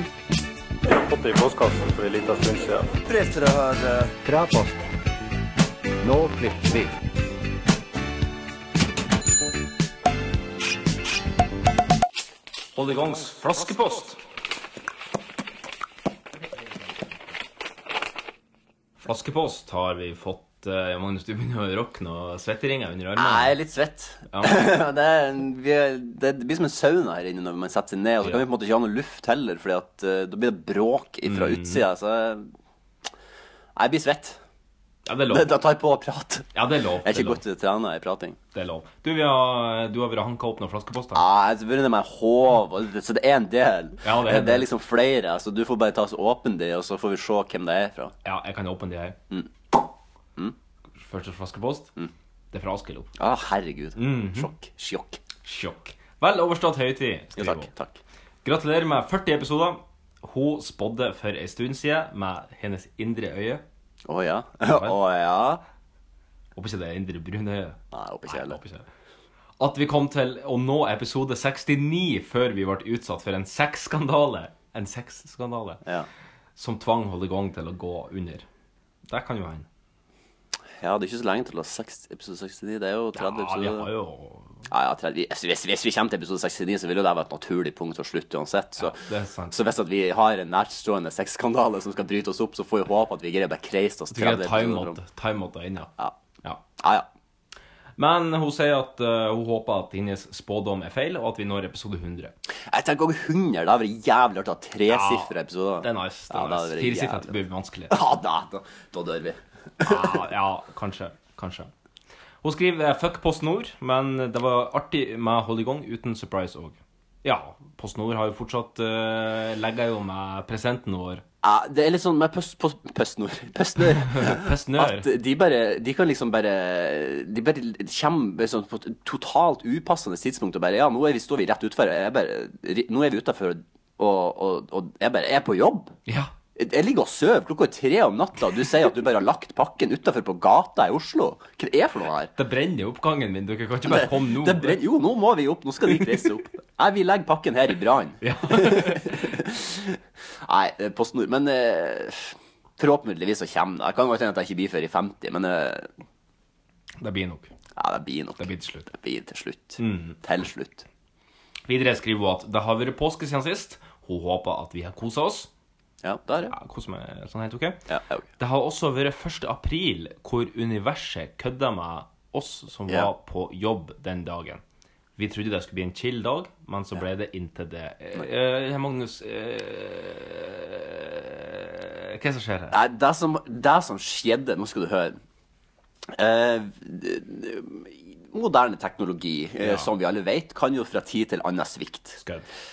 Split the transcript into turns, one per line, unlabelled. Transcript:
har fått det i postkassen for en liten stund siden.
Nå klipper vi.
Hold i gangs flaskepost. Flaskepost har vi fått eh, Magnus, du begynner å rokne og svetteringer under armene.
Jeg er litt svett.
Ja.
det, er, en- vi er, det blir som en sauna her inne når man setter seg ned, og så kan
Ja.
vi på en måte ikke ha noe luft heller, Fordi at eh, da blir det bråk fra
Mm.
utsida. Så jeg, jeg blir svett.
Ja, det er lov.
Da tar jeg på å prate.
Ja, det er lov.
Jeg er
Det er
ikke
lov.
godt til å trene i prating.
Det er lov. Du, vi har, du har vært hanka opp noen flaskeposter.
Ja, jeg begynner med håv, og det- så det er en del.
Ja, det er en
det er
del.
liksom flere, så du får bare ta så åpen de, og så får vi se hvem det er fra.
Ja, jeg kan åpne de her.
Mm.
Mm. Første flaskepost. Det er fra Askelo.
Å, herregud.
Mhm.
Sjokk. Sjokk.
Sjokk. Vel overstått høytid.
Jo,
skriver
takk.
hun.
takk.
Gratulerer med 40 episoder. Hun spådde for ei stund siden med hennes indre øye.
Å ja.
vel.
Å ja.
Håper ikke det er indre brune øye.
Nei, håper ikke
Nei,
heller.
håper ikke det. At vi kom til å nå episode 69 før vi ble utsatt for en sexskandale. En sexskandale
Ja.
som tvang Holde Gang til å gå under. Det kan jo hende.
ja, det er ikke så lenge til å ha seks- episode 69. Det er jo 30
Ja, vi
episoder.
har jo
Ja, ja, 30. Altså, hvis, hvis vi kommer til episode 69, så vil jo det være et naturlig punkt å slutte uansett. Så,
det er sant.
så hvis at vi har en nærstående sexskandale som skal bryte oss opp, så får vi håpe at vi greier å bare kreise oss
Vi har
30 episoder. fram.
timeout- timeout der inne.
Ja.
Ja.
Ja, ja.
Men hun sier at eh, hun håper at hennes spådom er feil, og at vi når episode 100.
Jeg tenker også 100. Det hadde vært jævlig artig å ha tresifra episoder.
Det er nice. det
Ja,
er
det
nice.
hadde vært
Fire sitter
jævlig.
blir vanskelig.
Ja, da, da, da dør vi.
Ja, ja, kanskje. Kanskje. Hun skriver eh, 'fuck Post Nord', men det var artig med Hold i gang uten surprise òg. Ja, Post Nord har jo fortsatt uh, legger jo med presenten vår
Ja, det er litt sånn med pøst, pøst, pøstnord Pøstnør. At
Pestnør.
de bare De kan liksom bare De bare kommer bare sånn på et totalt upassende tidspunkt og bare Ja, nå er vi, står vi rett utfor. Jeg bare, ri- nå er vi utafor, og, og, og jeg bare er på jobb.
Ja.
Jeg ligger og sover klokka er tre om natta, og du sier at du bare har lagt pakken utafor på gata i Oslo. Hva er det for noe her?
Det brenner i oppgangen min. Dere kan ikke bare komme nå.
Det brenner, jo, nå må vi opp. Nå skal de reise opp. Nei, vi legger pakken her i brann.
Ja.
Nei, eh, Post Nord. Men eh, forhåpentligvis så kommer det. Jeg kan godt hende at jeg ikke blir før i 50, men eh,
Det blir nok.
ja, det blir nok.
Det blir Mm. til slutt.
Det blir til slutt. Til slutt.
Videre skriver hun at det har vært påske siden sist. Hun håper at vi har kosa oss.
Ja, der, ja.
Ja, koser meg sånn helt ok.
Ja, ja, ok.
Det har også vært 1. april hvor universet kødda med oss som
Ja.
var på jobb den dagen. Vi trodde det skulle bli en chill dag, men så ble det inntil det. Eh, eh, Magnus eh, Hva er det som skjer her?
Nei, det som, det som skjedde Nå skal du høre. Eh, d- d- moderne teknologi, eh,
Ja.
som vi alle vet, kan jo fra tid til annen svikte.
Skudd.